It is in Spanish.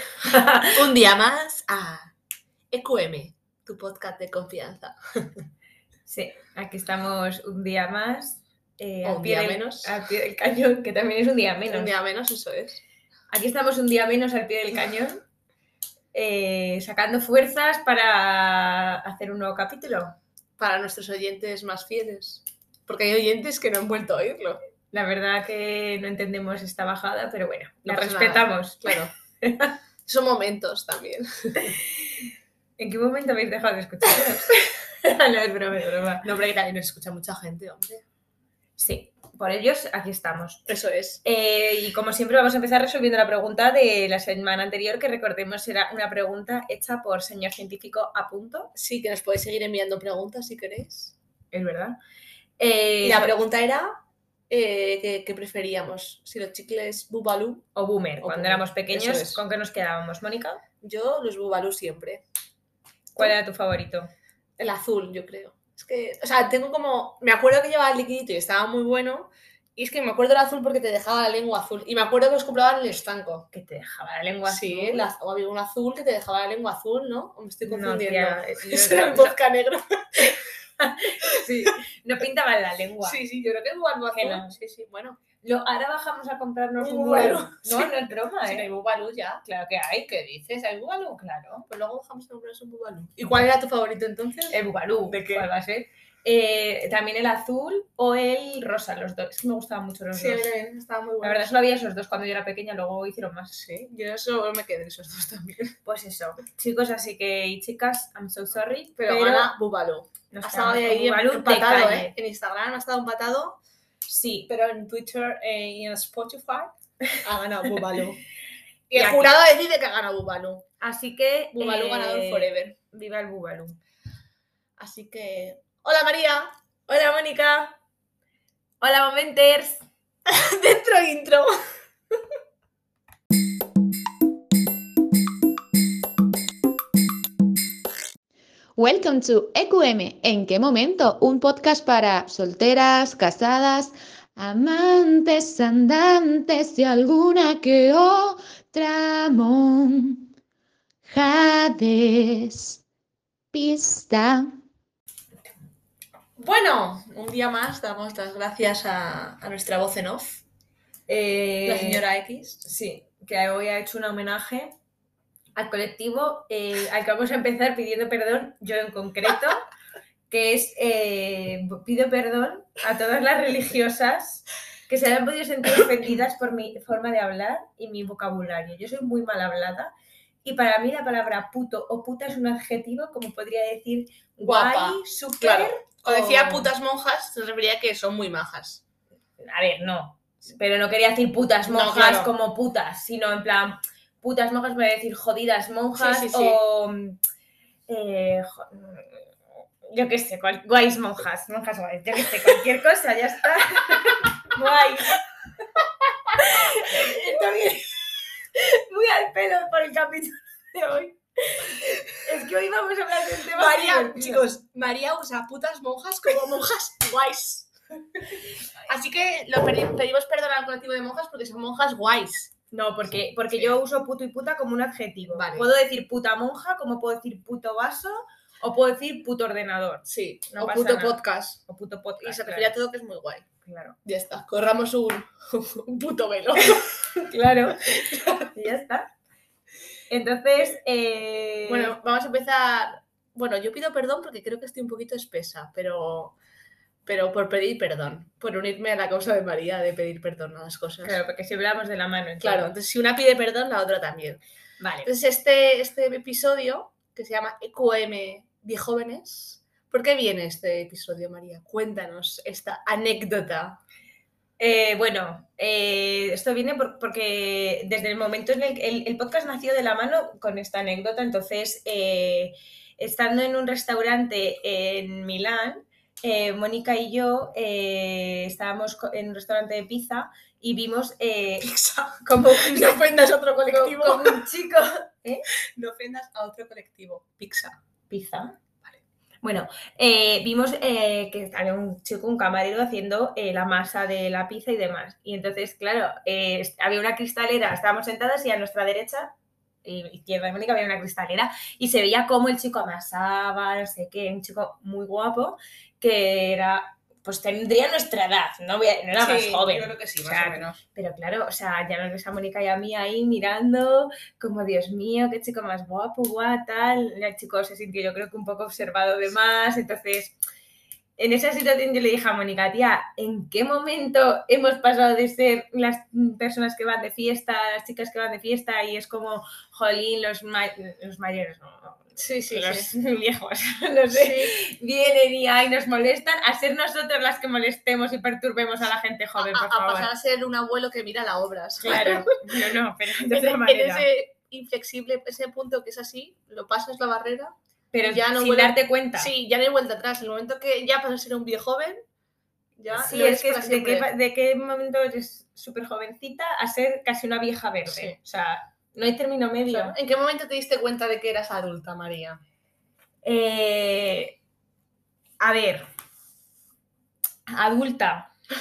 un día más a EQM, tu podcast de confianza. Sí, aquí estamos un día más. eh, O al un pie día del- menos. Al pie del cañón, que también es un día menos. Un día menos, eso es. Aquí estamos un día menos al pie del cañón, eh, sacando fuerzas para hacer un nuevo capítulo. Para nuestros oyentes más fieles. Porque hay oyentes que no han vuelto a oírlo. La verdad que no entendemos esta bajada, pero bueno, No la pasa nada. respetamos. Claro. Son momentos también. ¿En qué momento habéis dejado de escucharnos? no, es broma, es broma. No, hombre, que también nos escucha mucha gente, hombre. Sí, por ellos aquí estamos. Eso es. Eh, y como siempre vamos a empezar resolviendo la pregunta de la semana anterior, que recordemos era una pregunta hecha por señor científico a punto, Sí, que nos podéis seguir enviando preguntas si queréis. es verdad. Y Eh, la pregunta era eh, ¿qué, qué preferíamos, si los chicles Bubalú. o boomer, o cuando boomer, éramos eso pequeños, es. ¿con qué nos quedábamos? Mónica, Yo los Bubalú siempre. ¿cuál era tu favorito? El azul, yo creo. Es que, o sea, tengo como. Me acuerdo que llevaba el liquidito y estaba muy bueno. Y es que me acuerdo el azul porque te dejaba la lengua azul. Y me acuerdo que los compraba en el estanco. Que te dejaba la lengua Sí, azul. la- o había un azul que te dejaba la lengua azul, ¿no? O me estoy No, confundiendo. tía, yo- Eso era el no, vodka negro. sí, no pintaban la lengua. Sí, sí, yo creo que es Bubalú Que azul. no. Sí, sí, bueno. Lo- ahora bajamos a comprarnos un Bueno, bueno. sí. No, no es broma, Si no ¿eh? hay Bubalú ya. Claro que hay, ¿qué dices? ¿Hay Bubalú? Claro. Pues luego dejamos de comprarnos un Bubalú. ¿Y cuál era tu favorito entonces? El Bubalú, ¿De qué? ¿cuál va a ser? Eh, también el azul o el rosa, los dos. Es que me gustaban mucho los sí, a dos. mí también estaba muy bueno. La verdad, solo había esos dos cuando yo era pequeña, luego hicieron más. Sí, yo solo me quedé en esos dos también. Pues eso, chicos, así que, y chicas, I'm so sorry, pero, Pero, ahora Bubalú. nos Ha estado quedamos ahí con Bubalú de empatado, calle. ¿eh? En Instagram ha estado empatado, Sí, pero en Twitter eh, y en Spotify ha ganado Bubalú. y Y el aquí. jurado decide que ha ganado Bubalú. así que... Bubalú eh, ganador forever. Viva el Bubalú. Así que... ¡Hola, María! Hola, Mónica. Hola, Momenters. ¡Dentro intro! Welcome to EQM. ¿En qué momento? Un podcast para solteras, casadas, amantes, andantes y alguna que otra Jades. Pista. Bueno, un día más damos las gracias a, a nuestra voz en off, Eh, la señora X. Sí, que hoy ha hecho un homenaje al colectivo eh, al que vamos a empezar pidiendo perdón, yo en concreto, que es eh, pido perdón a todas las religiosas que se hayan podido sentir ofendidas por mi forma de hablar y mi vocabulario. Yo soy muy mal hablada y para mí la palabra puto o puta es un adjetivo como podría decir Guapa, guay, súper... claro. Cuando decía o- putas monjas, se refería que son muy majas. A ver, no. Pero no quería decir putas No, monjas claro. como putas, sino en plan, putas monjas voy a decir jodidas monjas Sí, sí, sí. o. mm, eh, jo- mm, yo qué sé, cual- guays monjas, monjas guays, yo qué sé, cualquier cosa, ya está. Guays. También muy al pelo por el capítulo de hoy. Es que hoy vamos a hablar de un tema. María, divertido. chicos, María usa putas monjas como monjas guays. Así que lo pedi- pedimos perdón al colectivo de monjas porque son monjas guays. No, porque, porque sí. yo uso puto y puta como un adjetivo. Vale. Puedo decir puta monja, como puedo decir puto vaso, o puedo decir puto ordenador, Sí, no o pasa puto nada. podcast. o puto podcast. Y se refería claro. a todo que es muy guay. Claro. Ya está, corramos un, un puto velo. Eh, claro. y ya está. Entonces, eh, Bueno, vamos a empezar. Bueno, yo pido perdón porque creo que estoy un poquito espesa, pero, pero por pedir perdón, por unirme a la causa de María de pedir perdón a las cosas. claro, porque siempre hablamos de la mano. entonces- Claro, entonces si una pide perdón, la otra también. Vale. Entonces, este, este episodio, que se llama EQM de jóvenes, ¿por qué viene este episodio, María? Cuéntanos esta anécdota. Eh, bueno, eh, esto viene por- porque desde el momento en el que el, el podcast nació de la mano con esta anécdota, entonces eh, estando en un restaurante en Milán, eh, Mónica y yo eh, estábamos co- en un restaurante de pizza y vimos eh, Pizza. como un, No ofendas a otro como- colectivo. como un chico... No ofendas a otro colectivo. Pizza. Pizza. Bueno, eh, vimos eh, que había un chico, un camarero, haciendo eh, la masa de la pizza y demás. Y entonces, claro, eh, había una cristalera, estábamos sentadas y a nuestra derecha, eh, izquierda y Mónica, había una cristalera. Y se veía cómo el chico amasaba, no sé qué, un chico muy guapo, que era, pues tendría nuestra edad, no, voy a- no era más Sí, joven. Yo creo que sí, O más sea, o menos. Pero claro, o sea, ya nos ves a Mónica y a mí ahí mirando, como Dios mío, qué chico más guapo, guau, tal. El chico se sintió, yo creo que un poco observado de más. Entonces, en esa situación yo le dije a Mónica, tía, ¿en qué momento hemos pasado de ser las personas que van de fiesta, las chicas que van de fiesta y es como, jolín, los, ma- los mayores, no, no, Sí, sí, los sí. viejos, no sé Sí. vienen y ay, nos molestan, a ser nosotros las que molestemos y perturbemos a la gente A, joven, por a- a favor. pasar a ser un abuelo que mira las obras. Claro, no, no, pero de En, otra en manera. ese inflexible, ese punto que es así, lo pasas la barrera. pero ya no sin vuelve- darte cuenta. Sí, ya no hay vuelta atrás. En el momento que ya pasas a ser un viejo joven, ya Sí, lo es que para de siempre. qué, pa- de qué momento eres súper jovencita a ser casi una vieja verde. Sí. O sea, no hay término O medio. sea, ¿En qué momento te diste cuenta de que eras adulta, María? Eh, a ver, adulta.